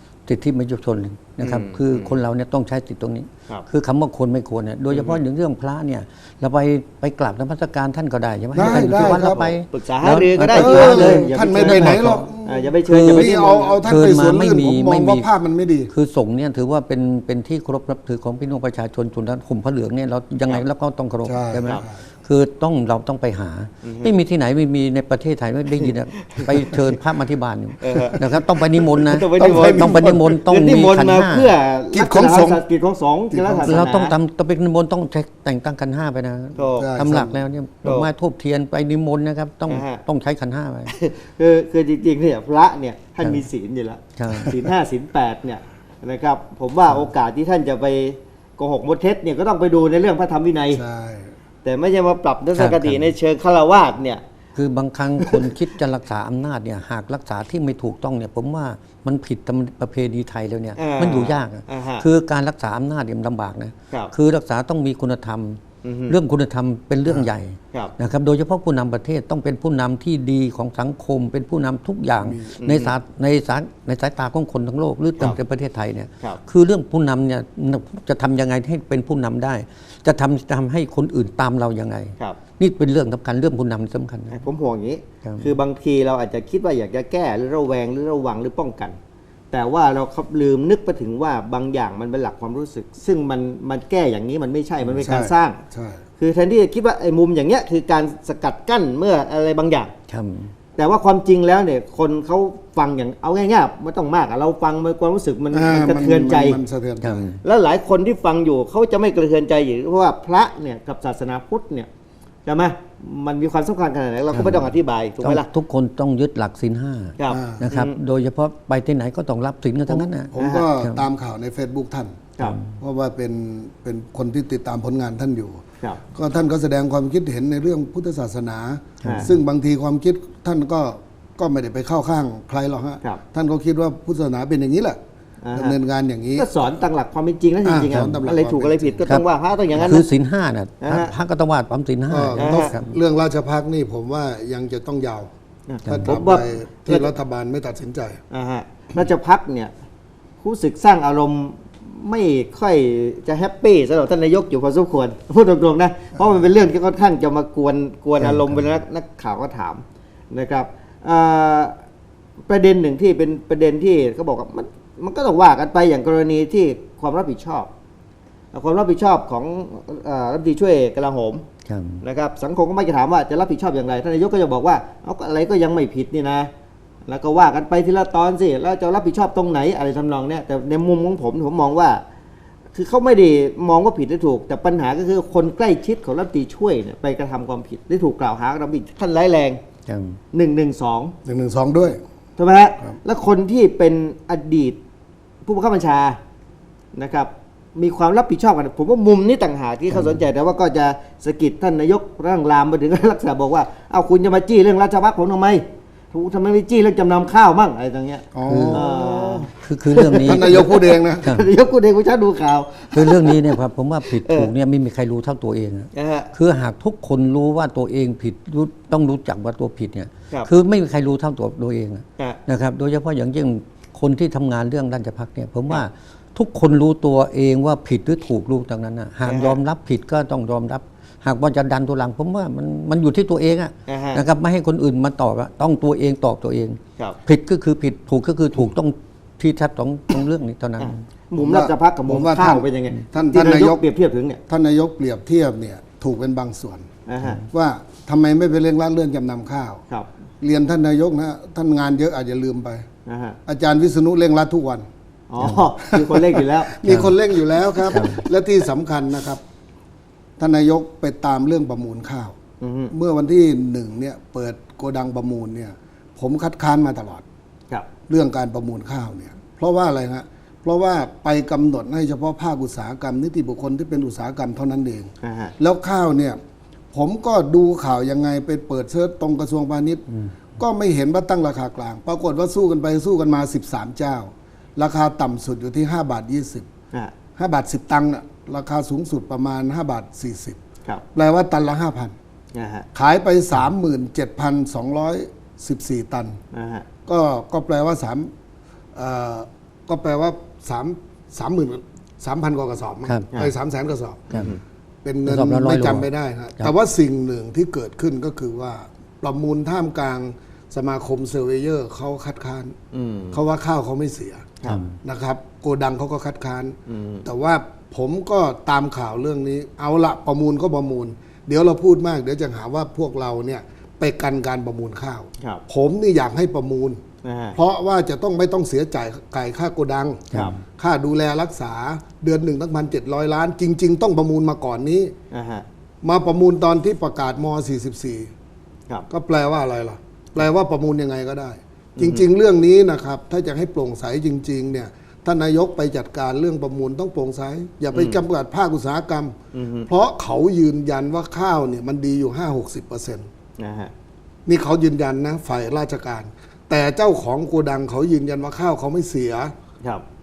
สิทธิมนุษยชน นะครับอืมคือคนเราเนี่ยต้องใช้สิทธิตรงนี้ครับคือคำว่าควรไม่ควรเนี่ยโดยเฉพาะอย่างเรื่องพระเนี่ย เราไปไปกราบนมัสการท่านก็ได้ใช่ไหมได้ท่านอยู่ที่วัดได้ครับเราไปปรึกษาหารือก็ได้ปรึกษาเลยอย่าท่านไม่ไปไหนหรอกอ่าอย่าไปเชิญอย่าไปนี่นิมเอานต์เอาท่านไปสวนเชิญมาไม่ลื่นมีผมมไม่องมีว่าภาพมันไม่ดี คือสงฆ์เนี่ยถือว่าเป็นเป็นที่เคารพนับถือของพี่น้องประชาชนส่วนนั้นข่มพระเหลืองเนี่ยเรายังไงเราก็ต้องเคารพใช่ใช่ไหม ครับคือต้องเราต้องไปหา ไม่มีที่ไหนไม่มีในประเทศไทยไม่ได้ยินอะไปเชิญพระมาที่บ้านอยู่นะครับ ต้องไปนิมนต์นะต้องไปนิมนต์ต้องไปนิมนต์ต้องคือนิมีมนต์ขันมาห้าเพื่อกิจของสงฆ์กิจของสงฆ์กิจลักษณะศสนเราต้องทำต้องไปนิมนต์ต้องใช้แต่งตั้งขันห้าไปนะโถ่ใช่ตำหลักแล้วเนี่ยโถ่ดอกไม้ทูบเทียนไปนิมนต์นะครับ ต้องนะฮะต้องใช้ขันห้าไปคือคือจริงๆเนี่ยพระเนี่ยท่านครับมีศีลอยู่แล้วใช่ศีลห้าศีลแปดเนี่ยนะครับผมว่าโอกาสที่ท่านจะไปโกหกมดเท็จเนี่ยก็ต้องไปดูในเรื่องพระธรรมวินัยใช่ แต่ไม่ใช่มาปรับทัศนคติครับในเชิงฆราวาสเนี่ยคือบางครั้งคนคิดจะรักษาอำนาจเนี่ยหากรักษาที่ไม่ถูกต้องเนี่ยผมว่ามันผิดตามประเพณีไทยแล้วเนี่ยอ่ามัมันอยู่ยากอะอ่าฮะคือการรักษาอำนาจเนี่ยมันลำบากนะครับคือรักษาต้องมีคุณธรรมอือฮึ เรื่องคุณธรรมเป็นเรื่องใหญ่ครับนะครับ โดยเฉพาะผู้นำประเทศต้องเป็นผู้นำที่ดีของสังคม เป็นผู้นำทุกอย่างในสายในสายในสายตาของคนทั้งโลกหรือครับในประเทศไทยเนี่ยครับคือเรื่องผู้นำเนี่ยจะทำยังไงให้เป็นผู้นำได้ จะทำทำให้คนอื่นตามเรายังไงครับนี่เป็นเรื่องสำคัญเรื่องผู้นำสำคัญนะผมห่วงอย่างนี้ครับคือบางทีเราอาจจะคิดว่าอยากจะแก้หรือระแวงหรือระวังหรือป้องกัน แต่ว่าเราครับลืมนึกไปถึงว่าบางอย่างมันเป็นหลักความรู้สึก ซึ่งมันมันแก้อย่างนี้มันไม่ใช่มันเป็นการใช่สร้าง ใช่ คือแทนที่จะคิดว่าไอ้มุมอย่างเงี้ยคือการสกัดกั้นเมื่ออะไรบางอย่าง ครับแต่ว่าความจริงแล้วเนี่ยคนเขาฟังอย่างเอาง่ายๆไม่ต้องมากอะเราฟังมันความรู้สึกมันอ่ามันกระเทือนใจ มันสะเทือนใจครับแล้วหลายคนที่ฟังอยู่เขาจะไม่กระเทือนใจอยู่เพราะว่าพระเนี่ยกับศาสนาพุทธเนี่ยใช่ไหม มันมีความสำคัญขนาดไหนเราก็ไม่ต้องอธิบายถูกไหมล่ะ ทุกคนต้องยึดหลักศีลห้าครับอ่านะครับ โดยเฉพาะไปที่ไหนก็ต้องรับศีลกันทั้งนั้นนะผมก็ครับตามข่าวใน Facebook ท่าน ครับ เพราะว่าเป็นเป็นคนที่ติดตามผลงานท่านอยู่ ครับ ก็ท่านก็แสดงความคิดเห็นในเรื่องพุทธศาสนาครับซึ่งบางทีความคิดท่านก็ก็ไม่ได้ไปเข้าข้างใครหรอกฮะครับท่านก็คิดว่าพุทธศาสนาเป็นอย่างนี้แหละอ่าฮะ ดำเนินการอย่างนี้ ก็สอนตั้งหลักความเป็นจริงแล้วจริงๆอ่าอะสอนตามหลักอะไรถูกความอะไรเป็นจริผิดง ก็ต้องว่าพระต้องอย่างนั้นคือนะ ศีลห้าน่ะอ่าฮะ พระก็ต้องวาดความศีลห้า ก็อ่าต้องครับเรื่องราชพักนี่ผมว่ายังจะต้องยาวถ้าผตรามบว่าใดที่รัฐบาลไม่ตัดสินใจ อ่าฮะราชพักเนี่ยรู้สึกสร้างอารมณ์ไม่ค่อยจะแฮปปี้สำหรับท่านนายกอยู่พอสมควรพูดตรงๆนะ เพราะมันเป็นเรื่องที่ค่อนข้างจะมากวนกวนอารมณ์เวลานักนักข่าวก็ถามนะครับอ่าประเด็นหนึ่งที่เป็นประเด็นที่เขาบอกว่ามัน มันก็ต้องว่ากันไปอย่างกรณีที่ความรับผิดชอบ ความรับผิดชอบของเอ่อรัฐมนตรีช่วยกลาโหมครับนะครับสังคมก็ไม่จะถามว่าจะรับผิดชอบอย่างไรท่านนายกก็จะบอกว่าเอาก็อะไรก็ยังไม่ผิดนี่นะ แล้วก็ว่ากันไปทีละตอนสิแล้วจะรับผิดชอบตรงไหนอะไรทำนองเนี้ยแต่ในมุมของผมผมมองว่า คือเขาไม่ได้มองว่าผิดหรือถูก แต่ปัญหาก็คือคนใกล้ชิดของรัฐมนตรีช่วยเนี่ยไปกระทำความผิดที่ถูกกล่าวหากระทำผิดท่านร้ายแรงครับหนึ่งหนึ่งสองหนึ่งหนึ่งสองด้วยใช่ไหมฮะแล้วคนที่เป็นอดีต ผู้บังคับบัญชานะครับมีความรับผิดชอบกัน ผมว่ามุมนี้ต่างหากที่เขาสนใจแต่ว่าก็จะสะกิดท่านนายกร่างลามมาถึงรักษาบอกว่าเอาคุณจะมาจี้เรื่องราชวัฒผมทำไมถูกทำไมไม่จี้เรื่องจำนำข้าวมั่งอะไรต่างเงี้ยอ๋อคือคือเรื่องนี้ท่านนายกพูดเองนะครับยกกูเด็กกูชาดูข่าว คือเรื่องนี้เนี่ยครับผมว่าผิดเออถูกเนี่ยไม่มีใครรู้เท่าตัวเองอะนะฮะคือหากทุกคนรู้ว่าตัวเองผิดรู้ต้องรู้จักว่าตัวผิดเนี่ยครับคือไม่มีใครรู้เท่าตัวตัวเองอะฮะนะครับ โดยเฉพาะอย่างยิ่ง คนที่ทำงานเรื่องราชพักเนี่ยผมว่าทุกคนรู้ตัวเองว่าผิดหรือถูกรู้ดังนั้นนะหากอ่าฮะยอมรับผิดก็ต้องยอมรับ หากว่าจะดันตัวหลังผมว่ามันมันอยู่ที่ตัวเองอะอ่าฮะนะครับไม่ให้คนอื่นมาตอบอะต้องตัวเองตอบตัวเองครับผิดก็คือผิดถูกก็คือถูกต้องที่ชัดตรงตรงเรื่องนี้เท่านั้นอะมุมราชพักกับมุผมมว่าข้าวท่านเป็นยังไงท่านที่ท่านนายกเปรียบเทียบถึงเนี่ยท่านนายกเปรียบเทียบเนี่ยถูกเป็นบางส่วนนะฮะว่าทำไมไม่ไปเร่งรัดเรื่องจำนำข้าวครับเรียนท่านนายกนะท่านงานเยอะอาจจะลืมไป นะฮะอาจารย์วิษณุเร่งรัดทุกวัน อ๋อ มีคนเล่นอยู่แล้ว มีคนเร่งอยู่แล้วครับ และที่สำคัญนะครับท่านนายกไปตามเรื่องประมูลข้าวอือฮึเมื่อวันที่หนึ่งเนี่ยเปิดโกดังประมูลเนี่ย ผมคัดค้านมาตลอดครับเรื่องการประมูลข้าวเนี่ย เพราะว่าอะไรฮะเพราะว่าไปกำหนดให้เฉพาะภาคอุตสาหกรรม นิติบุคคลที่เป็นอุตสาหกรรมเท่านั้นเองนะฮะแล้วข้าวเนี่ย ผมก็ดูข่าวยังไงไปเปิดเซิร์ชตรงกระทรวงพาณิชย์ ก็ไม่เห็นว่าตั้งราคากลาง ปรากฏว่าสู้กันไปสู้กันมา 13 เจ้า ราคาต่ำสุดอยู่ที่ 5 บาท 20อะ5บาท 10 ตังค์น่ะราคาสูงสุดประมาณ 5 บาท 40ครับแปลว่าตันละ 5,000นะฮะขายไป 37,214 ตันนะฮะก็ก็แปลว่าสามเอ่อก็แปลว่าสามสามหมื่นสามพันกว่ากระสอบมั้งครับไอ้สามแสนกระสอบครับเป็นเงินกระสอบละร้อยไม่โลจำไม่ได้นะแต่ว่าสิ่งหนึ่งที่เกิดขึ้นก็คือว่า ประมูลท่ามกลางสมาคมเซอร์เวเยอร์เขาคัดค้านอืมเขาว่าข้าวเขาไม่เสียครับนะครับ โกดังเขาก็คัดค้านอืมแต่ว่าผมก็ตามข่าวเรื่องนี้ เอาละประมูลก็ประมูล เดี๋ยวเราพูดมาก เดี๋ยวจะหาว่าพวกเราเนี่ยไปกันการประมูลข้าวครับผมนี่อยากให้ประมูลนะฮะเพราะว่าจะต้องไม่ต้องเสียจ่ายไก่ค่าโกดังครับค่าดูแลรักษาเดือนหนึ่งตั้งพันเจ็ดร้อยล้าน จริง ๆ ต้องประมูลมาก่อนนี้นะฮะมาประมูลตอนที่ประกาศม 44 ครับ ก็แปลว่าอะไรล่ะ แปลว่าประมูลยังไงก็ได้ จริง ๆ เรื่องนี้นะครับ ถ้าจะให้โปร่งใสจริง ๆ เนี่ยท่านนายกไปจัดการเรื่องประมูลต้องโปร่งใส อย่าไปจำกัดภาคอุตสาหกรรม เพราะเขายืนยันว่าข้าวเนี่ยมันดีอยู่ 5-60%เปอร์เซ็นต์นะฮะนี่เขายืนยันนะฝ่ายราชการ แต่เจ้าของโกดังเขายืนยันว่าข้าวเขาไม่เสียครับ